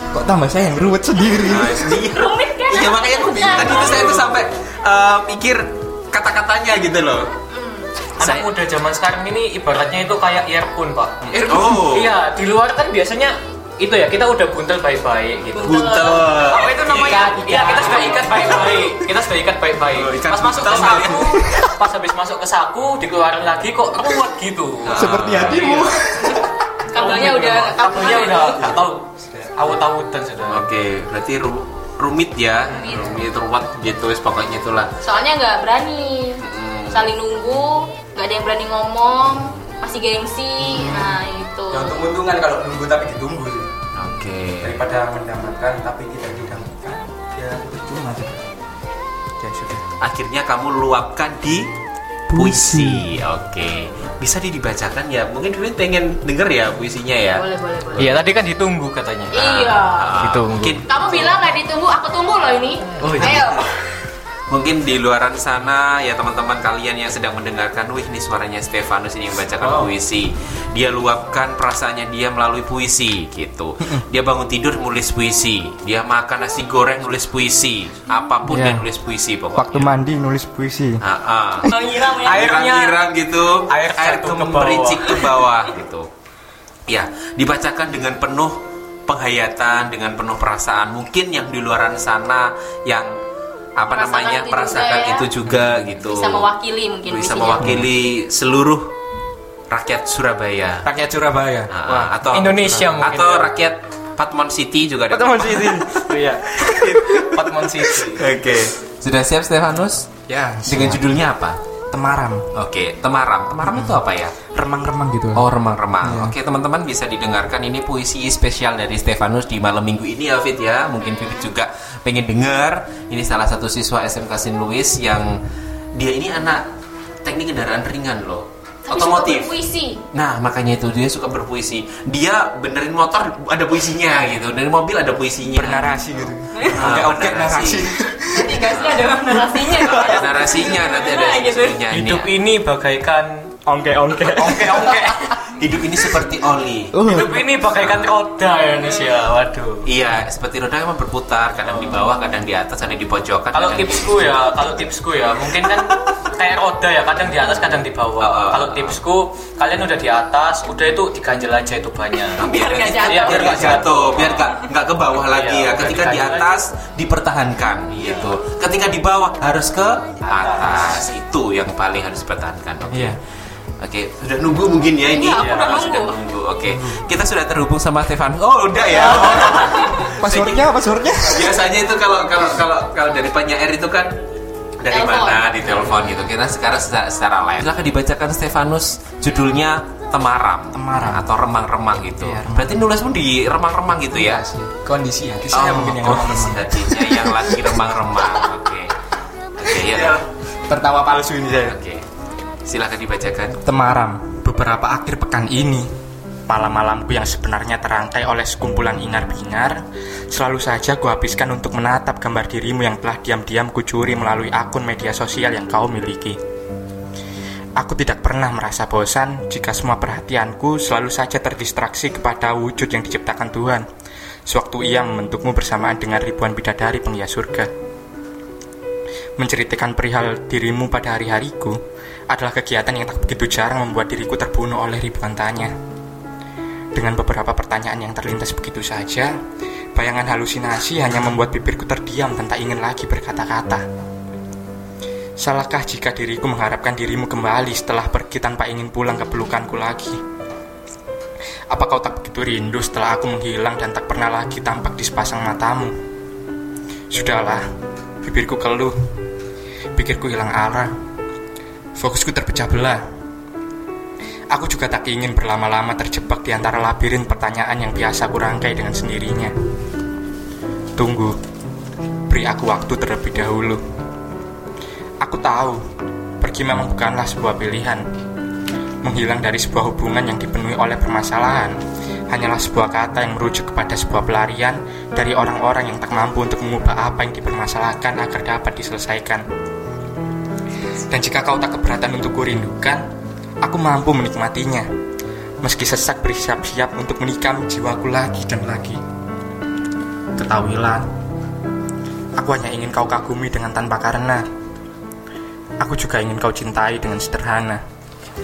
Kok tambah saya yang ruwet sendiri. Nah, sedih. Rumit kan? Iya makanya aku bilang tadi itu saya tuh sampai eh, mikir kata-katanya gitu loh. anak Saya- muda zaman sekarang ini ibaratnya itu kayak earphone pak Oh, Iya, di luar kan biasanya itu ya kita udah buntel baik-baik gitu. buntel. Apa itu namanya? Ikat, ikat. Iya, kita sudah ikat baik-baik. Kita sudah ikat baik-baik. Oh, ikat Pas masuk ke buntel kali saku, pas habis masuk ke saku dikeluarin lagi kok ruwet gitu. Ah. Seperti hatimu. Kabelnya udah kabelnya udah nggak tahu. Awut-awutan sudah. Oke, berarti ru- rumit ya, rumit, ruwet gitu, wes pokoknya itulah. Soalnya nggak berani. Saling nunggu, nggak ada yang berani ngomong, masih gengsi. Nah itu. Ya untuk untungan kalau nunggu tapi ditunggu sih. Oke, Daripada mendambakan tapi tidak didambakan. Ya percuma sih. Ya sudah. akhirnya kamu luapkan di puisi. Oke, bisa di- dibacakan ya? Mungkin Dwi pengen denger ya puisinya ya. Boleh boleh boleh. Iya, tadi kan ditunggu katanya. Iya. Ah, Gitu, mungkin. Kamu bilang nggak ditunggu, aku tunggu loh ini. Oh, iya. Ayo. Mungkin di luaran sana ya teman-teman kalian yang sedang mendengarkan, wih ini suaranya Stefanus ini yang membacakan puisi. Dia luapkan perasaannya dia melalui puisi gitu. Dia bangun tidur nulis puisi, dia makan nasi goreng nulis puisi, apapun dia Iya. nulis puisi pokoknya. Waktu mandi nulis puisi. Ah, ah. Nyiram ya. Airnya. Nyiram-nyiram gitu, air air jatuh ke kemericik ke bawah gitu. Ya, dibacakan dengan penuh penghayatan, dengan penuh perasaan. Mungkin yang di luaran sana yang apa Merasakan namanya itu merasakan juga ya. itu juga gitu. bisa mewakili mungkin ya. Bisa puisinya. mewakili seluruh rakyat Surabaya. Rakyat Surabaya. Ah, ah. atau Indonesia mungkin atau ya. rakyat Patmon City juga ada. Iya. Patmon City. Oke. Sudah siap Stefanus? Ya, Dengan judulnya apa? temaram, Oke, Temaram. Temaram itu apa ya? remang-remang gitu. Oh remang-remang. Iya. Oke teman-teman bisa didengarkan ini puisi spesial dari Stefanus di malam minggu ini ya Fit ya. Mungkin Fit juga pengen dengar. Ini salah satu siswa SMK Sin Louis yang dia ini anak teknik kendaraan ringan loh. Tapi Otomotif. suka berpuisi. Nah makanya itu dia suka berpuisi. Dia benerin motor ada puisinya gitu. Dari mobil ada puisinya. Bernarasi gitu. Ah, Oke-oke bernarasi. narasi. Jadi gasnya ada narasinya kalau ada- Narasinya nanti ada Nah, gitu. Iya, puisinya. ini Hidup ya. ini bagaikan ongke-ongke. Ongke-ongke. Hidup ini seperti oli. Oh. Hidup eh. ini bagaikan roda ya Indonesia. Waduh. Iya, seperti roda emang berputar, kadang di bawah, kadang di atas, ada di pojokan. Kalau Iya. kadang di- tipsku ya, kalau tipsku ya, mungkin kan kayak roda ya, kadang di atas, kadang di bawah. Ah, ah, Kalau ah. tipsku, kalian udah di atas, udah itu diganjel aja itu banyak. biar nggak nanti- jatuh. Iya, biar nggak jatuh, biar nggak nggak ke bawah lagi Iya, ya. Ketika di udah dikaji atas dipertahankan gitu. Ketika di bawah harus ke atas. Itu yang paling harus dipertahankan. Oke. Iya. Oke, sudah nunggu mungkin ya ini. Iya, aku udah Oh, sudah nunggu. nunggu. Oke. Kita sudah terhubung sama Stefan. Oh, udah ya. Passwordnya, passwordnya. biasanya itu kalau kalau kalau kalau dari Panya R itu kan dari Telepon. mana di telepon gitu kita sekarang secara, secara live silahkan dibacakan Stefanus judulnya temaram Temaram. atau remang-remang gitu Iya, remang. berarti nulis pun di remang-remang gitu ya Kondisi hati saya Oh, mungkin yang oh, remang-remang. hatinya yang lagi remang-remang oke oke ya Iya. Tertawa palsu ini saya. oke silahkan dibacakan Temaram. Beberapa akhir pekan ini, malam-malamku yang sebenarnya terangkai oleh sekumpulan ingar-bingar, selalu saja kuhabiskan untuk menatap gambar dirimu yang telah diam-diam kucuri melalui akun media sosial yang kau miliki. Aku tidak pernah merasa bosan jika semua perhatianku selalu saja terdistraksi kepada wujud yang diciptakan Tuhan. Sewaktu ia membentukmu bersamaan dengan ribuan bidadari penghias surga menceritakan perihal dirimu pada hari-hariku adalah kegiatan yang tak begitu jarang membuat diriku terbunuh oleh ribuan tanya. Dengan beberapa pertanyaan yang terlintas begitu saja, bayangan halusinasi hanya membuat bibirku terdiam dan tak ingin lagi berkata-kata. Salahkah jika diriku mengharapkan dirimu kembali setelah pergi tanpa ingin pulang ke pelukanku lagi? Apa kau tak begitu rindu setelah aku menghilang dan tak pernah lagi tampak di sepasang matamu? Sudahlah, bibirku keluh. Pikirku hilang arah. Fokusku terpecah belah. Aku juga tak ingin berlama-lama terjebak di antara labirin pertanyaan yang biasa kurangkai dengan sendirinya. Tunggu. Beri aku waktu terlebih dahulu. Aku tahu, pergi memang bukanlah sebuah pilihan. Menghilang dari sebuah hubungan yang dipenuhi oleh permasalahan hanyalah sebuah kata yang merujuk kepada sebuah pelarian dari orang-orang yang tak mampu untuk mengubah apa yang dipermasalahkan agar dapat diselesaikan. Dan jika kau tak keberatan untuk kurindukan, aku mampu menikmatinya. Meski sesak bersiap-siap untuk menikam jiwaku lagi dan lagi. Ketahuilah, aku hanya ingin kau kagumi dengan tanpa karena. Aku juga ingin kau cintai dengan sederhana.